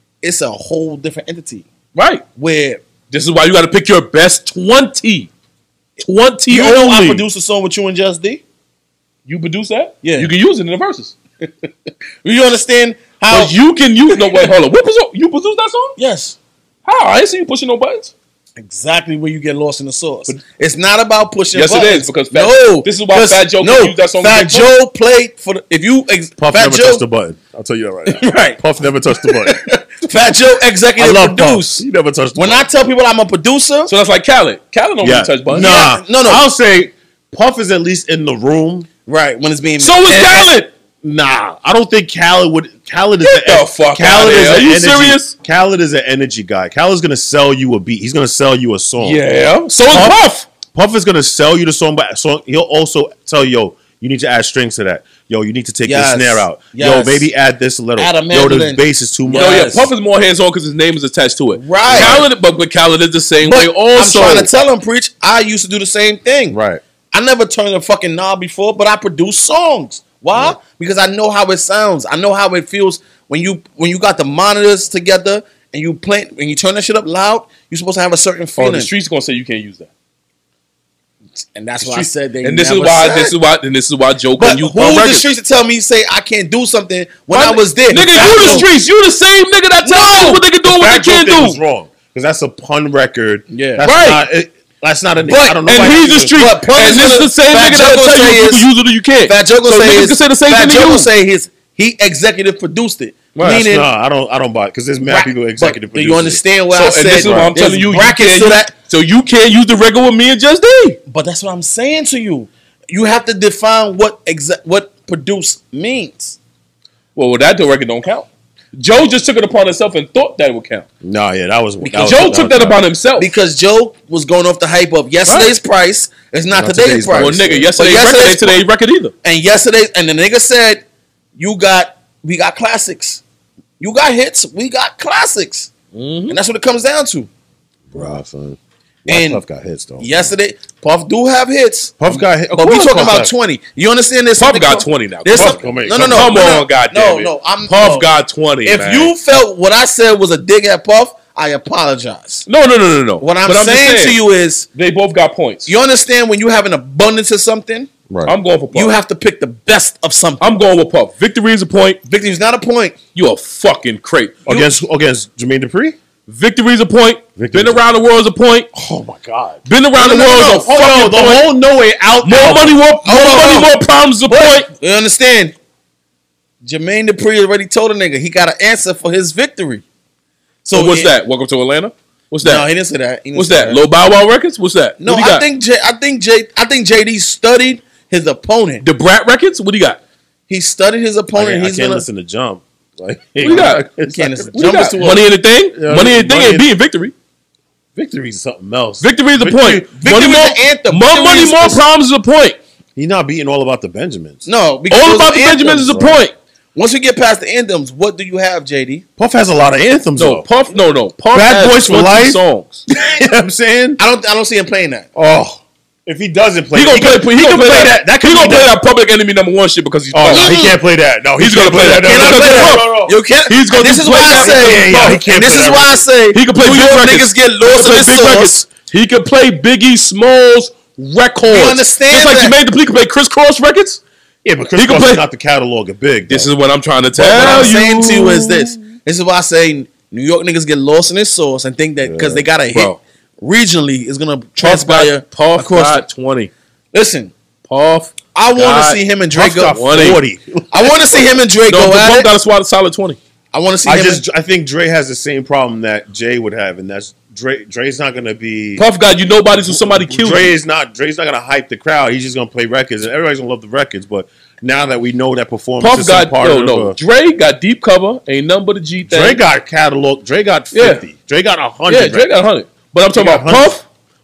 it's a whole different entity. Right. Where This is why you got to pick your best 20. 20 you know I only. produced a song with you and Just D. you produce that? Yeah. You can use it in the verses. You understand how? But you can use no wait, hold on. What was you produce that song? yes, How? I ain't see you pushing no buttons. exactly where you get lost in the sauce. it's not about pushing. Yes, it buttons. is, because Fat- no, this is why 'cause- Fat Joe can No, use that song Fat with Big Pun. Joe played for the, if you ex, Puff Fat never Joe touched the button. I'll tell you that right now. right. Puff never touched the button. Fat Joe I executive love Puff. produce. He never touched. The When button. I tell people I'm a producer, So that's like Khaled. Khaled don't yeah. really touch buttons. Nah, No, no. I'll say Puff is at least in the room. right when it's being So is and- Khaled. Nah, I don't think Khaled would. Khaled is Get an- the fuck outta Khaled is here. Are an you energy- serious? Khaled is an energy guy. Khaled's gonna sell you a beat. He's gonna sell you a song. Yeah. So is Puff- Puff. Puff is gonna sell you the song, but song he'll also tell you, yo, you need to add strings to that. Yo, you need to take Yes. this snare out. Yes. Yo, maybe add this a little. Add a yo, the mandolin. bass is too much. No, Yes. Oh, yeah, Puff is more hands on because his name is attached to it. Right. Khaled, but, but Khaled is the same But way also. Oh, I'm trying to tell him, preach. I used to do the same thing. Right. I never turned a fucking knob before, but I produce songs. Why? Because I know how it sounds. I know how it feels when you when you got the monitors together and you play when you turn that shit up loud. You're supposed to have a certain Oh, feeling, the streets gonna say you can't use that. and that's why I said they. and this is never why said. this is why and this is why Joe But can use who Puff the records. streets to tell me say I can't do something when I was there? Nigga, That's you the all. streets. You the same nigga that tells No. people what they can do and what Back they Door can't Thing do. was wrong because that's a pun record. Yeah. that's Right. Not, it, that's not a. But- I don't know. And why he's the that's street. But Puff and is this is gonna- the same Fat nigga Joe that gonna tell say you you is- can use it or you can't. Fat Joe gonna so say niggas is, can say the same Fat thing Joe to gonna you. say his he executive produced it, Right, meaning no, I don't. I don't buy because there's mad Right, people but executive. Do you producers. understand what so I and said? this is what I'm There's telling you. You brackets can't to use that. So you can't use the regular with me and Just D. But that's what I'm saying to you. You have to define what exa- what produce means. Well, well, that record don't count. Joe just took it upon himself and thought that would count. Nah, yeah, that was. Because was- Joe took was- that upon himself. Because Joe was going off the hype of yesterday's price is not, Not today's, today's price. price. well, nigga, yesterday But record yesterday's- ain't today's record either. And yesterday, and the nigga said, "You got, we got classics. You got hits. We got classics." Mm-hmm. And that's what it comes down to. Bruh, son. And- And Puff got hits though. Yesterday, Puff do have hits, Puff got hit. but we talking about twenty. You understand this? Puff got 20 now. There's Puff, some- come here. no, no, no, Come no, no. on, goddamn No, it. no, I'm- Puff no. got 20. If man. you felt what I said was a dig at Puff, I apologize. No, no, no, no, no. What I'm, But just saying to you is, They both got points. you understand when you have an abundance of something, Right. I'm going for Puff. you have to pick the best of something. I'm going with Puff. Victory is a point. Victory's not a point. You a fucking crate. against against Jermaine Dupri. Victory is a point. Victory Been is a- around the world is a point. Oh my god. Been around the world is a Hold fucking on, the point. whole no way out. More album. money, more, more money, more problems is a point. You understand? Jermaine Dupri already told a nigga he got an answer for his victory. So what's it- that? Welcome to Atlanta. What's No, that? he didn't say that. He didn't what's say that? Low Bow Wow Records. What's that? No, What do you I got? think J, I think J, I think JD studied his opponent. the Brat Records. What do you got? He studied his I, opponent. can't- I he's can't gonna. listen to Jump. Like, you got? it's He can't like- listen. What do you Numbers got? to us. Money in the thing. Yeah, money in the thing money ain't in- being victory. Victory is something else. Victory is a Victory- point. victory money is more, an anthem. more Victory money, is- more problems is a point. He's not beating all about the Benjamins. No, because All those about are the Benjamins is a anthems. point. Once we get past the anthems, what do you have, JD? Puff has a lot of anthems. No, though. Puff. No, no. Puff Bad has Boys for 20 Life? songs. you know what I'm saying. I don't. I don't see him playing that. Oh, if he doesn't play, He gonna play. He, gonna play, that. That he could be gonna play that that. public enemy number one shit because he's. Oh, Puff. no, he can't play that. No, he He's can't gonna play that. No, Cannot no, play no, that. no, no, no. You can't. Oh. He's gonna this is play why I that. say. Yeah, yeah, he can't and this play is that. why I say. He could play New big York records. niggas get He could lost in play this big sauce. records. He could play Biggie Smalls records. We understand Just like that. Jermaine Dupri could play crisscross records. Yeah, but Chris He can Paul's play- not the catalog of big. This This is is what I'm trying to tell But what I'm saying you. to you is this. This is why I say New York niggas get lost in this sauce and think that because they got a hit Bro. regionally is gonna Puff transpire. got, Puff across got twenty. the- Listen, Puff. I want to God. see him and Drake Puff go. got One eight. forty. I want to see him and Drake No, go but at Puff it. got a solid, solid twenty. I want to see I him. just I think Dre has the same problem that Jay would have, and that's Dre. Dre's not gonna be. Puff got you nobody so somebody killed Dre you. is not Dre's not gonna hype the crowd. He's just gonna play records, and everybody's gonna love the records. But now that we know that performance, Puff is some got part no, of no. a- Dre got deep cover. Ain't nothing but a G thing. Dre got catalog. Dre got Yeah. fifty. Dre got hundred. yeah, Dre got hundred. But I'm talking Dre about got 100. Puff.